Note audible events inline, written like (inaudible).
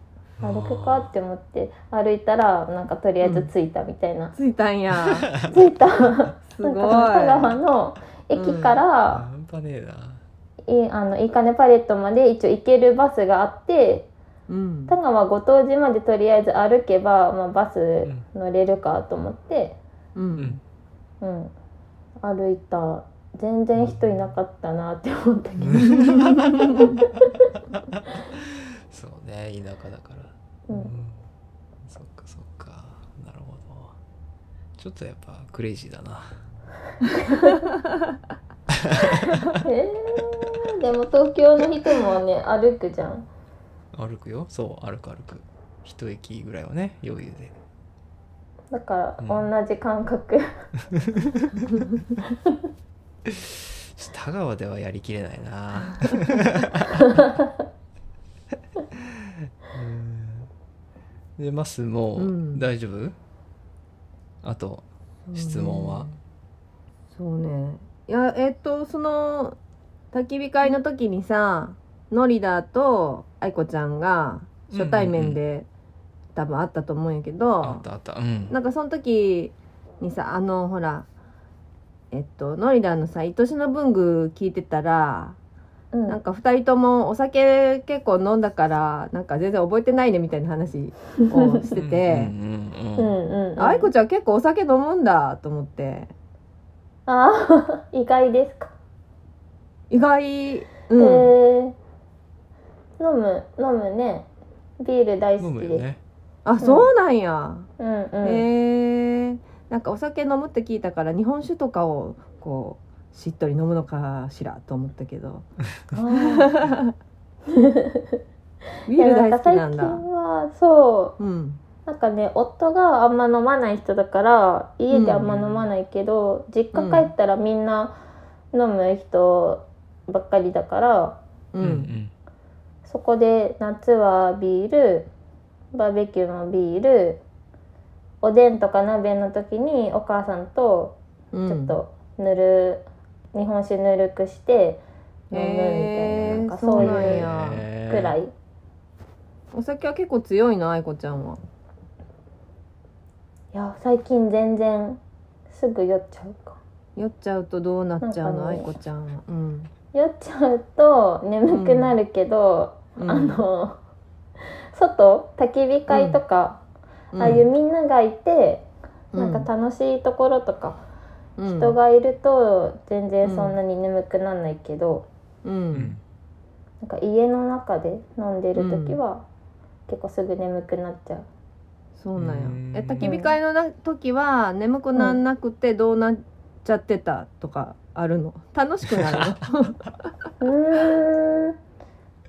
歩くかって思って歩いたらなんかとりあえず着いたみたい (laughs) な、着いた (laughs) んや着いたなんかそすごいの田川の駅から、半端ねえないあのいいかねパレットまで一応行けるバスがあってうん田川ご当地までとりあえず歩けば、まあ、バス乗れるかと思って。ううんん (laughs) うん、歩いた全然人いなかったなって思ったけど、そうね田舎だからう、うんんそっかそっかなるほどちょっとやっぱクレイジーだなえーでも東京の人もね歩くじゃん歩くよそう歩く歩く一駅ぐらいはね余裕でだからう同じ感覚、ちょっと田川ではやりきれないな (laughs) うんでマスもうん大丈夫、あと質問はそうねいやえっとその焚き火会の時にさノリダと愛子ちゃんが初対面で、多分会ったと思うんやけどあったあったうんなんかその時にさあのほらえっとノリダのさ愛しの文具聞いてたらうんなんか2人ともお酒結構飲んだからなんか全然覚えてないねみたいな話 (laughs) をしててうんううんんううんんうん愛子ちゃん結構お酒飲むんだと思ってあー意外ですか、意外うん、えー飲む飲むねビール大飲好きでむよす、ねあそうなんや、うんうん、へえなんかお酒飲むって聞いたから日本酒とかをこうしっとり飲むのかしらと思ったけどあー (laughs) ビール大好きなんいやか最だ近はそううんなんかね夫があんま飲まない人だから家であんま飲まないけど、実家帰ったらみんな飲む人ばっかりだから、う、うんんそこで夏はビールバーベキューもビールおでんとか鍋の時にお母さんとうちんょっとぬる、日本酒ぬるくして飲むみたいなえーなんかそういそうなうんやくらいお酒は結構強いの愛子ちゃんはいや最近全然すぐ酔っちゃうか酔っちゃうとどうなっちゃうのなん愛かね子ちゃんはうん酔っちゃうと眠くなるけど、うんあの外焚き火会とか、ああいうみんながいて、なんか楽しいところとか、うん人がいると全然そんなに眠くならないけど、ううんんなんか家の中で飲んでる時は、結構すぐ眠くなっちゃう。そうなうんんやえ焚き火会のな時は眠くなんなくてどうなっちゃってたとかあるの楽しくなるのうーん